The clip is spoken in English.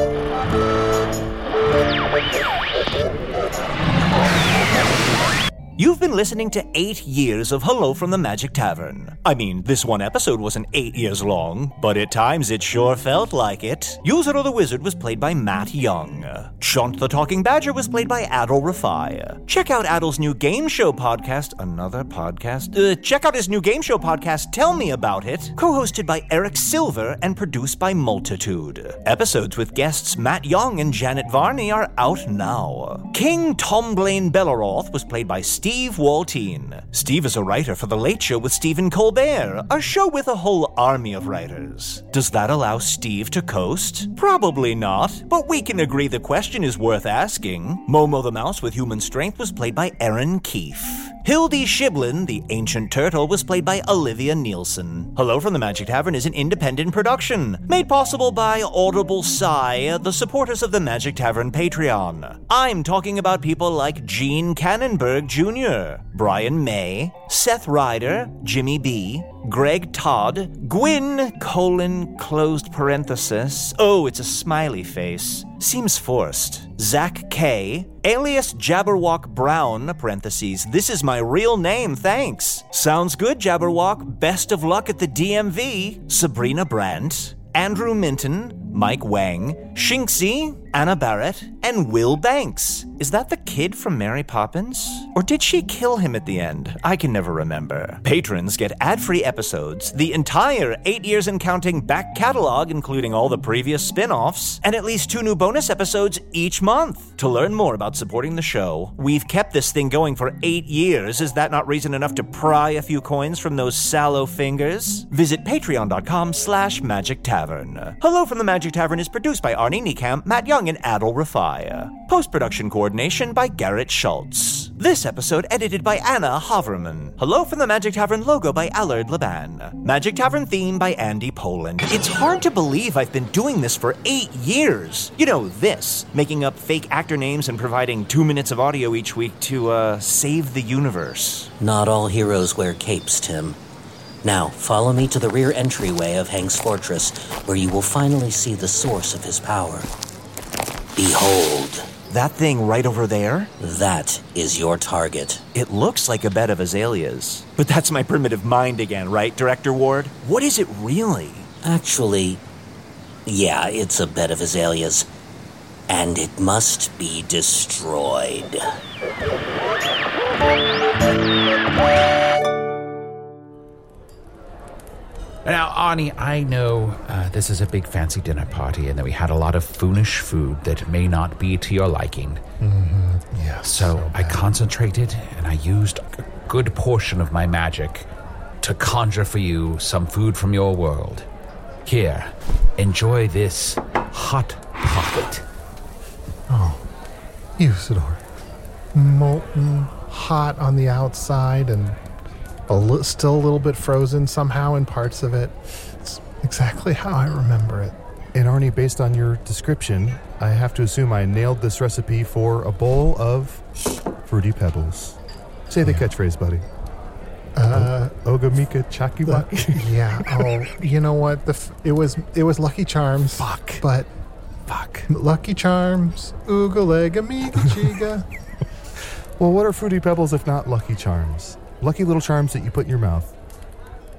You've been listening to eight years of Hello from the Magic Tavern. I mean, this one episode wasn't eight years long, but at times it sure felt like it. Usador the Wizard was played by Matt Young. Chaunt the Talking Badger was played by Adol Rafai. Check out Adol's new game show podcast, another podcast. Uh, check out his new game show podcast, Tell Me About It, co hosted by Eric Silver and produced by Multitude. Episodes with guests Matt Young and Janet Varney are out now. King Tom Blaine Belleroth was played by Steve Waltine. Steve is a writer for The Late Show with Stephen Colbert, a show with a whole army of writers. Does that allow Steve to coast? Probably not, but we can agree the question is worth asking. Momo the Mouse with Human Strength was played by Aaron Keefe. Hildy Shiblin, the ancient turtle, was played by Olivia Nielsen. Hello from the Magic Tavern is an independent production, made possible by Audible Sigh, the supporters of the Magic Tavern Patreon. I'm talking about people like Gene Cannonberg Jr., Brian May, Seth Ryder, Jimmy B., Greg Todd, Gwyn, colon, closed parenthesis. Oh, it's a smiley face. Seems forced. Zach K, alias Jabberwock Brown, parentheses, this is my real name, thanks. Sounds good, Jabberwock. Best of luck at the DMV. Sabrina Brandt. Andrew Minton, Mike Wang, Shinxie, Anna Barrett, and Will Banks. Is that the kid from Mary Poppins? Or did she kill him at the end? I can never remember. Patrons get ad free episodes, the entire 8 years and counting back catalog, including all the previous spin offs, and at least two new bonus episodes each month. To learn more about supporting the show, we've kept this thing going for 8 years. Is that not reason enough to pry a few coins from those sallow fingers? Visit patreon.com slash magic tavern. Hello from the Magic Tavern is produced by Arnie Niekamp, Matt Young, and Adel Rafai. Post production coordination by Garrett Schultz. This episode edited by Anna Haverman. Hello from the Magic Tavern logo by Allard Laban. Magic Tavern theme by Andy Poland. It's hard to believe I've been doing this for eight years. You know, this making up fake actor names and providing two minutes of audio each week to, uh, save the universe. Not all heroes wear capes, Tim. Now, follow me to the rear entryway of Hank's fortress, where you will finally see the source of his power. Behold. That thing right over there? That is your target. It looks like a bed of azaleas. But that's my primitive mind again, right, Director Ward? What is it really? Actually, yeah, it's a bed of azaleas. And it must be destroyed. Now, Arnie, I know uh, this is a big fancy dinner party and that we had a lot of foolish food that may not be to your liking. Mm-hmm. Yeah. So, I concentrated and I used a good portion of my magic to conjure for you some food from your world. Here, enjoy this hot pocket. Oh, Usador. Molten, hot on the outside, and a li- still a little bit frozen somehow in parts of it. It's exactly how I remember it. And Arnie, based on your description, I have to assume I nailed this recipe for a bowl of fruity pebbles. Say the catchphrase, buddy. Uh, O- Ogamika Chakiwaki. yeah. Oh, you know what? The f- it was it was Lucky Charms. Fuck. But fuck. Lucky Charms. Ooga lega miga chiga. Well, what are fruity pebbles if not lucky charms? Lucky little charms that you put in your mouth.